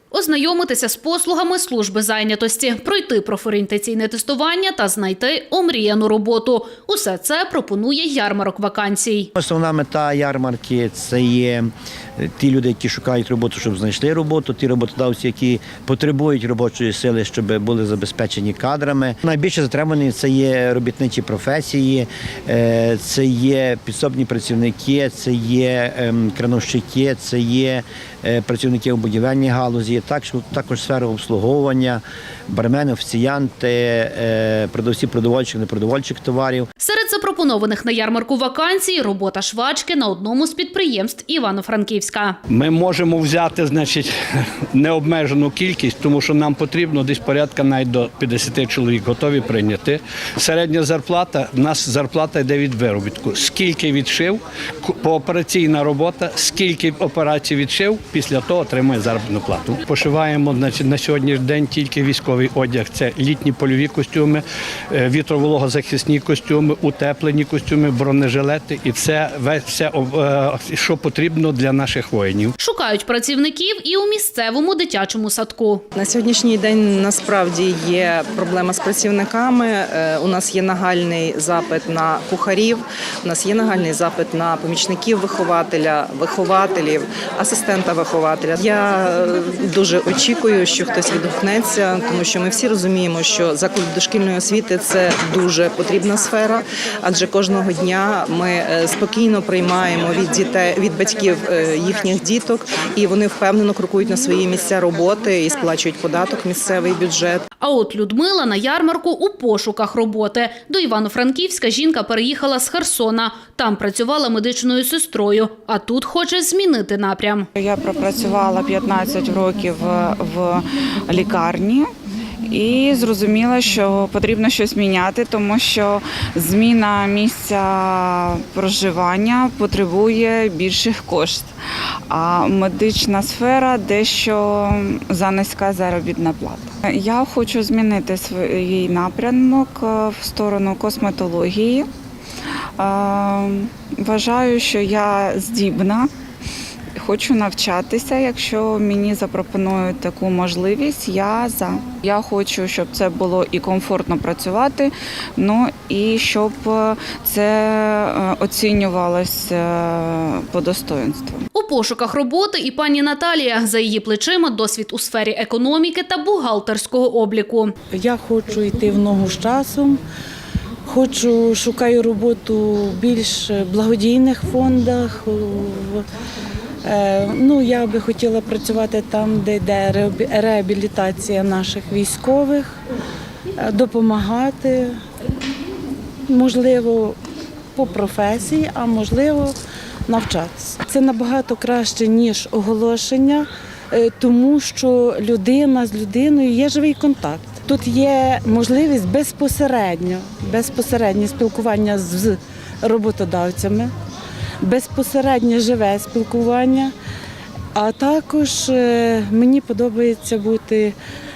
Ознайомитися з послугами служби зайнятості, пройти профорієнтаційне тестування та знайти омріяну роботу. Усе це пропонує ярмарок вакансій. Основна мета ярмарки це є е, ті люди, які шукають роботу, щоб знайшли роботу, ті роботодавці, які потребують робочої сили, щоб були забезпечені кадрами. Найбільше затребувані це є робітничі професії, е, це є підсобні працівники, це є ем, крановщики, це є е, працівники у будівельній галузі, також, також обслуговування, бармени, офіціянти, е, продавці продовольчих, непродовольчих товарів. Серед запропонованих на ярмарку вакансій робота швачки на одному з підприємств Івано-Франківська. Ми можемо взяти, значить, необмежену кількість, тому що нам потрібно десь порядка навіть до 50 чоловік готові прийняти. Середня зарплата, в нас зарплата йде від виробітку. Скільки відшив, поопераційна робота, скільки операцій відшив, після того отримує заробітну плату. Пошиваємо значить, на сьогоднішній день тільки військовий одяг. Це літні польові костюми, е, вітровологозахисні костюми, утеплені костюми, бронежилети і все, весь- все, е, що потрібно для наших воїнів. Шукають працівників і у місцевому дитячому садку. На сьогоднішній день насправді є проблема з працівниками. Е, У нас є нагальний запит на кухарів, у нас є нагальний запит на помічників вихователя, вихователів, асистента вихователя. Я е, дуже очікую, що хтось відгукнеться, тому що ми всі розуміємо, що заклад дошкільної освіти це дуже потрібна сфера, адже кожного дня ми е, спокійно приймаємо від дітей від батьків е, їхніх діток, і вони впевнено крокують на свої місця роботи і сплачують податок в місцевий бюджет. А от Людмила на ярмарку у пошуках роботи. До Івано-Франківська жінка переїхала з Херсона. Там працювала медичною сестрою, а тут хоче змінити напрям. Я пропрацювала 15 років в лікарні. І зрозуміла, що потрібно щось міняти, тому що зміна місця проживання потребує більших коштів. А медична сфера дещо за низька заробітна плата. Я хочу змінити свій напрямок е, в сторону косметології. Е, Вважаю, що я здібна. Хочу навчатися. Якщо мені запропонують таку можливість, я за. Я хочу, щоб це було і комфортно працювати, ну і щоб е, це е, оцінювалось е, по достоинству. У пошуках роботи і пані Наталія. За її плечима досвід у сфері економіки та бухгалтерського обліку. Я хочу йти в ногу з часом. Хочу, шукаю роботу в більш благодійних фондах. Е, Ну, я би хотіла працювати там, де йде реабілітація наших військових, е, допомагати, можливо, по професії, а можливо, навчатися. Це набагато краще, ніж оголошення, е, тому що людина з людиною є живий контакт. Тут є можливість безпосередньо, безпосереднє спілкування з роботодавцями, безпосереднє живе спілкування. А також е, мені подобається бути